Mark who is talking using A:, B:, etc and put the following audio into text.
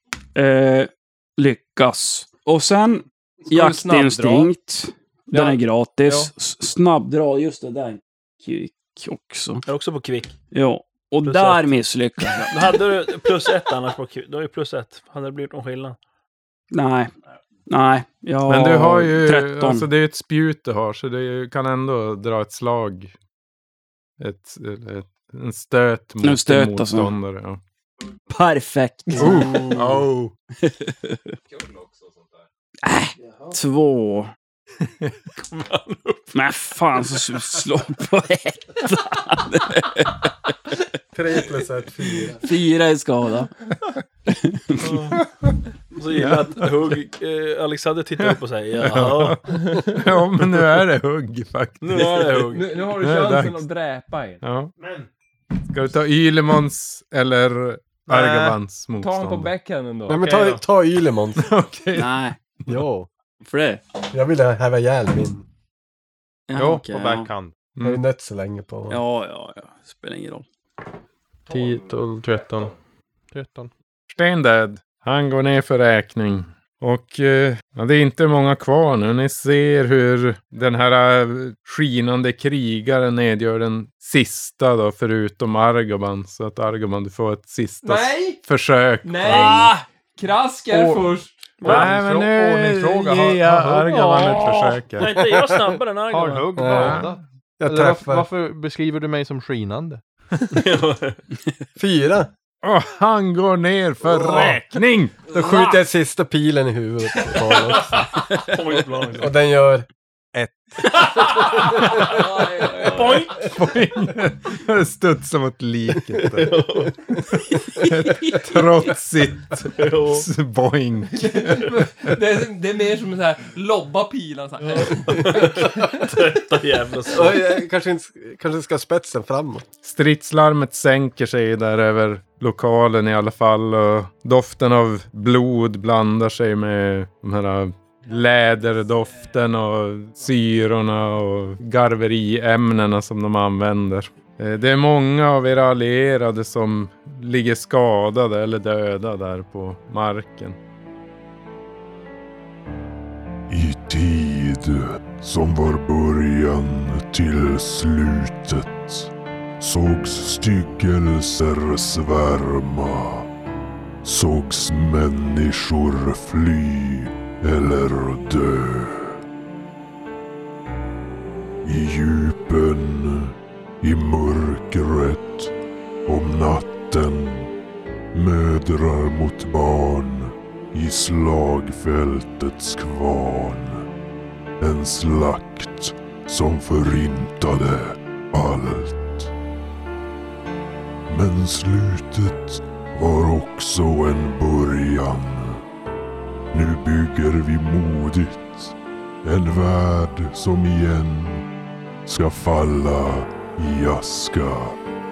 A: Eh, lyckas. Och sen
B: Ska du snabbdra?
A: jaktinstinkt. Den
B: Ja.
A: är gratis.
B: Ja.
A: S- Snabbdra, just det, där. Kvick också.
C: Jag är också på kvick.
A: Ja. Och
C: Plus
A: där misslyckas jag.
C: Då hade du plus ett annars på kvick. Då är det plus ett. Hade det blivit någon skillnad?
A: Nej. Nej. Jag
D: Men du har ju,
A: 13.
D: alltså det är ju ett spjut du har, så du kan ändå dra ett slag. Ett, eller ett, en stöt mot
A: En stöt,
D: din
A: alltså.
D: motståndare. Ja.
A: Perfekt.
D: Oh.
A: Två. Men fan så slå på ett.
E: Tre plus ett, fyra.
A: Fyra i skada.
C: Och så gillar jag att Hugg, eh, Alexander tittar upp och säger ja.
D: ja, men nu är det hugg faktiskt.
C: Nu är det Hugg.
B: Nu, nu har du
D: Nu är det
B: chansen
D: dags.
B: att dräpa en.
D: Ja. Ska du ta Ylemons eller Argabans
B: Ta honom på
D: motståndare?
B: backhanden då.
E: Nej men ta, ta Ylemon.
D: Okej.
A: Nej.
E: Jo.
A: För det?
E: Jag ville häva ihjäl min.
A: Ja,
F: Jo,
A: okej,
F: på backhand.
E: Jag har ju
D: Mm.
E: nött så länge på...
A: Ja. ja, ja, ja. Spelar ingen roll.
F: 10, 12, 13. 13.
D: Stendad. Han går ner för räkning. Och eh, ja, det är inte många kvar nu. Ni ser hur den här eh, skinande krigaren nedgör den sista då, förutom Argoban. Så att Argoban, du får ett sista
B: Nej!
D: försök.
B: Nej! Ah. Krask är först.
D: Nej, men nu ger jag Argoban ett försök. här.
C: Nej, inte jag snabbare än Argoban.
F: Har hugg
D: Ja.
F: båda.
E: Jag
F: Eller varför,
E: träffar.
F: varför beskriver du mig som skinande?
E: Fyra.
D: Och han går ner för
E: Åh.
D: räkning!
E: Då skjuter jag sista pilen i huvudet på honom.
C: Point blank.
E: Och den gör...
C: Point!
D: Poäng! Studsar mot liket. där. Ett trotsigt s- boink.
B: det, är, det är mer som så här, lobba pilen så här.
C: Trötta jävla
E: Oj, jag kanske, inte, kanske ska ha spetsen framåt.
D: Stridslarmet sänker sig där över lokalen i alla fall. Och doften av blod blandar sig med de här läderdoften och syrorna och garveriämnena som de använder. Eh, Det är många av era allierade som ligger skadade eller döda där på marken.
G: I tid som var början till slutet sågs styggelser svärma, sågs människor fly eller dö. I djupen, i mörkret, om natten, mödrar mot barn i slagfältets kvarn. En slakt som förintade allt. Men slutet var också en början. Nu bygger vi modigt en värld som igen ska falla i aska